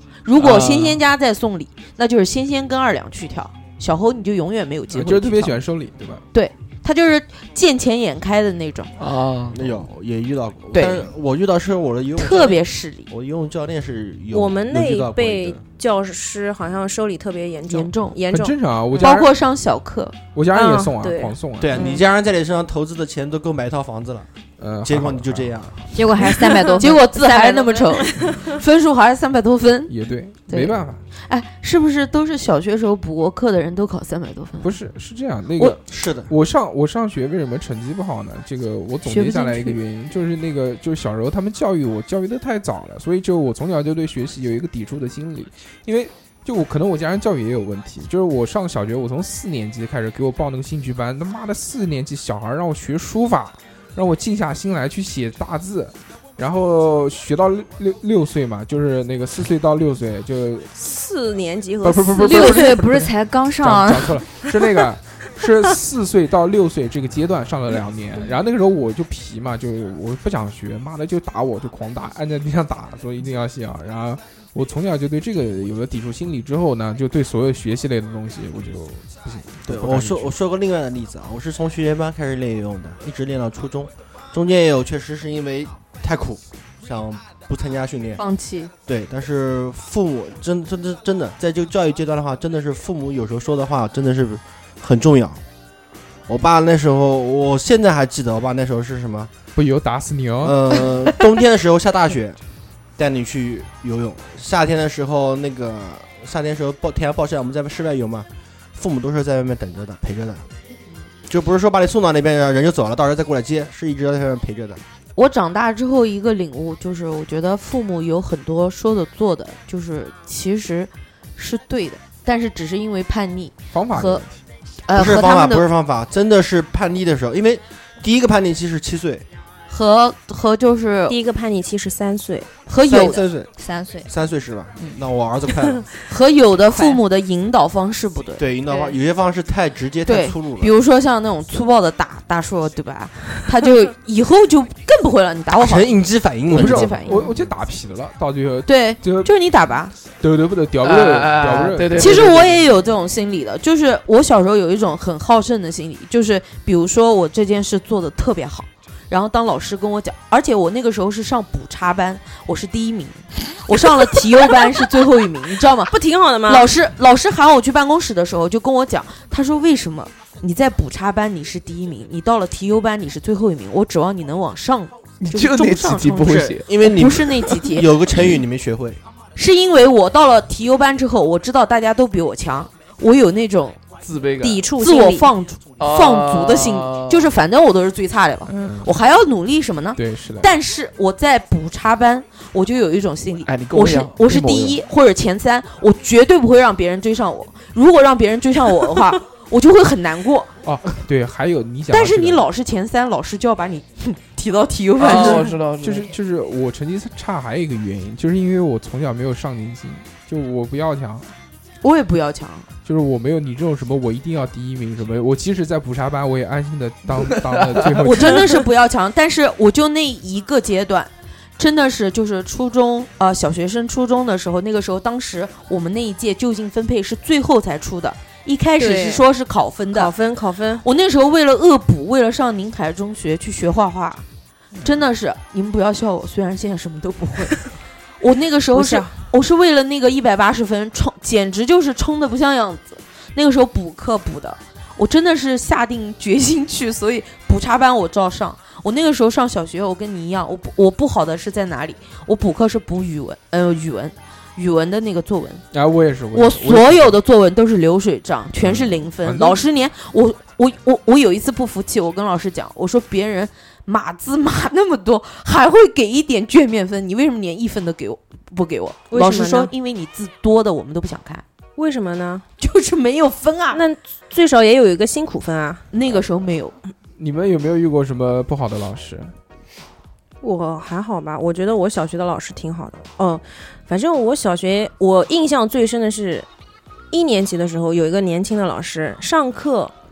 如果啊仙仙家在送礼，那就是仙仙跟二两去跳，小侯你就永远没有机嗯就会。是特别喜，欢收礼，对吧？他就是见钱眼开的那种，啊，那有也遇到过，对但是我遇到是我的游泳教练嗯特，别势利，我游泳教练是有我们那有遇一到过一辈个教师好像收礼特别严重严，重，严很重。正常啊，我包家人括上小课，我家人也送嗯啊，对狂送啊，对啊，嗯你家人在你身上投资的钱都够买一套房子了，嗯，结还好果你就这，样， 结果还是三百 多分，结果字还是那么丑，分数还是三百多分还好。也对，对没办法，哎，是不是都是小学时候补过课的人都考三百多分？不是是这样，那个是的，我上我上学为什么成绩不好呢？这个我总学不结下进来一个去原因，就是那个就是小时候他们教育我教育的太早了，所以就我从小就对学习有一个抵触的心理，因为就我可能我家人教育也有问题，就是我上小学我从四年级开始给我报那个兴趣班，他妈的四年级小孩让我学书法，让我静下心来去写大字。然后学到六六六岁嘛，就是那个四岁到六岁，就四年级不和不不不不六岁不是才刚讲上讲错了，是那个是四岁到六岁这个阶段上了两年，然后那个时候我就皮嘛，就我不想学，妈的就打我就狂打，按在地上打，说一定要写啊。然后我从小就对这个有了抵触心理，之后呢，就对所有学习类的东西我就不行。对，不感我兴说趣我说过另外的例子啊，我是从学前班开始练游泳的，一直练到初中，中间也有确实是因为太苦，想不参加训练，放弃。对，但是父母真真真真的在这个教育阶段的话，真的是父母有时候说的话真的是很重要。我爸那时候，我现在还记得，我爸那时候是什么？不游打死你哦！呃， 冬天的时候下大雪，带你去游泳；夏天的时候，那个夏天时候暴太阳暴晒，我们在室外游嘛，父母都是在外面等着的，陪着的，就不是说把你送到那边人就走了，到时候再过来接，是一直在外面陪 着的。我长大之后一个领悟就是，我觉得父母有很多说的做的，就是其实是对的，但是只是因为叛逆方法和呃不是和方他法，们不是的方法，真的是叛逆的时候，因为第一个叛逆期是七岁，和和就是第一个叛逆期是三岁，和呃三有嗯三岁三岁三岁是吧？那我儿子 快了。和有的父母的引导方式不对，对，引导方有些方式太直接、太对粗鲁了。比如说像那种粗暴的打打说，对吧？他就以后就更不会了，你打我好了成，应激反应，我我不不知知道道应激反应我我就打皮了，到最后对，就就是你打吧。抖抖不抖，屌不啊抖，啊啊屌不抖。对对对其实我也有这种心理的，就是我小时候有一种很好胜的心理，就是比如说我这件事做的特别好，然后当老师跟我讲，而且我那个时候是上补差班，我是第一名，我上了体优班是最后一名，你知 道吗？不挺好的吗？老师老师喊我去办公室的时候就跟我讲，他说为什么你在补差班你是第一名，你到了体优班你是最后一名，我指望你能往上，你就是那中几上题冲不会刺写，因为你不是嗯那几题，有个成语你没学会，是因为我到了体优班之后，我知道大家都比我强，我有那种自卑感，抵触自心我理放逐哦放逐的心理，就是反正我都是最差的了，我还要努力什么呢？对，是的。但是我在补差班，我就有一种心理，哎，你跟我我是一我是第一或者前三，我绝对不会让别人追上我。如果让别人追上我的话， 我就会很难过。哦，对，还有你想到这个，但是你老是前三，老师就要把你 哼提到体育模一班样。去哦，我知道，就就是就是我成绩差还有一个原因，就是因为我从小没有上进心，就我不要强，我也不要强，就是我没有你这种什么我一定要第一名什么，我即使在补啥班，我也安心的当当 了 最后我几名。真的是不要强，但是我就那一个阶段，真的是就是初中呃小学生初中的时候，那个时候当时我们那一届就近分配是最后才出的，一开始对是说是考分考的。分考分，我那时候为了恶补，为了上宁海中学去学画画，真的是你们不要笑我，虽然现在什么都不会，我那个时候不是是我是为了那个一百八十分冲，简直就是冲的不像样子。那个时候补课补的，我真的是下定决心去，所以补差班我照上。我那个时候上小学，我跟你一样，我不我不好的是在哪里？我补课是补语文，呃，语文，语文的那个作文，啊，我也是，我我也是我也所有的作文都是流水账，全是零分。嗯老师连我我我我有一次不服气，我跟老师讲，我说别人码字码那么多，还会给一点卷面分，你为什么连一分都给我不给我？为什么呢老师说，因为你字多的我们都不想看， 为什么呢？就是没有分啊。那最少也有一个辛苦分啊。那个时候没有，你们有没有遇过什么不好的老师？我还好吧，我觉得我小学的老师挺好的。嗯，反正我小学我印象最深的是，一年级的时候有一个年轻的老师，上课